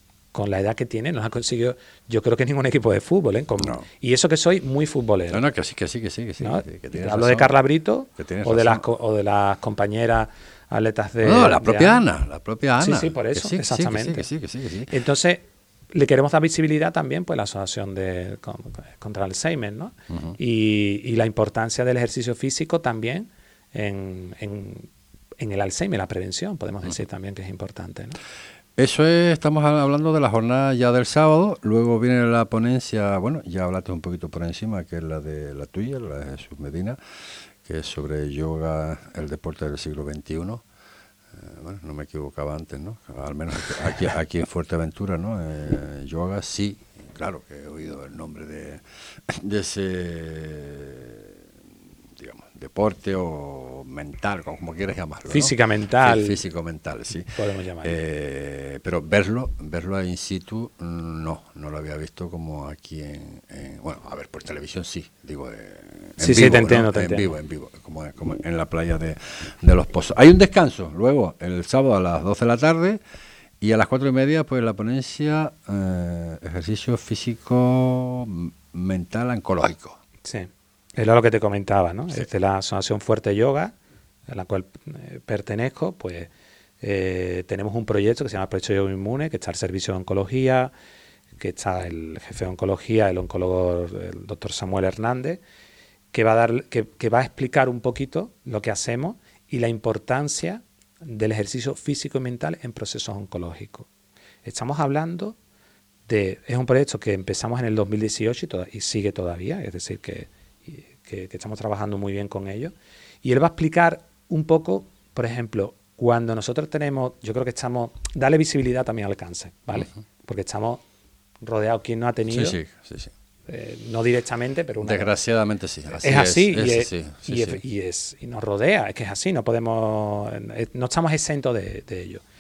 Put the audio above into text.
con la edad que tiene, no ha conseguido, yo creo que ningún equipo de fútbol, ¿eh? Y eso que soy muy futbolero. No, no, que sí, que sí, que sí. Que sí Hablo de Carla Brito o de, las, o de las compañeras atletas de... No, la propia Ana. la propia Ana. Sí, sí, por eso, exactamente. Entonces, le queremos dar visibilidad también pues la asociación de contra el Alzheimer, ¿no? y, la importancia del ejercicio físico también en, en el Alzheimer, la prevención, podemos decir también que es importante. ¿no? Eso es, estamos hablando de la jornada ya del sábado, luego viene la ponencia, bueno, ya hablaste un poquito por encima, que es la de la tuya, la de Jesús Medina, que es sobre yoga, el deporte del siglo XXI. Eh, bueno, no me equivocaba antes, ¿no? Al menos aquí, aquí en Fuerteventura, ¿no? Eh, yoga sí, claro que he oído el nombre de, de ese deporte o mental, como quieras llamarlo. Física mental. físico mental, sí. Podemos llamarlo. Eh, pero verlo, verlo in situ, no, no lo había visto como aquí en, bueno, a ver, por televisión sí, digo, eh, en sí, vivo, sí, te entiendo, te en vivo, en vivo, como, como, en la playa de, de Los Pozos. Hay un descanso, luego, el sábado a las 12 de la tarde, y a las cuatro y media, pues la ponencia eh, ejercicio físico mental oncológico. Sí. Era lo que te comentaba, ¿no? Desde la Asociación Fuerte Yoga, a la cual eh, pertenezco, pues eh, tenemos un proyecto que se llama Proyecto Yoga Inmune, que está al servicio de oncología, que está el jefe de oncología, el oncólogo, el doctor Samuel Hernández, que va a dar, que, va a explicar un poquito lo que hacemos y la importancia del ejercicio físico y mental en procesos oncológicos. Estamos hablando de, es un proyecto que empezamos en el 2018 y, y sigue todavía, es decir, que, que, estamos trabajando muy bien con ellos. Y él va a explicar un poco, por ejemplo, cuando nosotros tenemos, yo creo que estamos, dale visibilidad también al cáncer, ¿vale? Porque estamos rodeados, ¿quién no ha tenido? Sí, sí, sí. Eh, no directamente, pero desgraciadamente sí. es así, y, es, y, nos rodea, es que es así, no podemos, eh, no estamos exentos de, ello.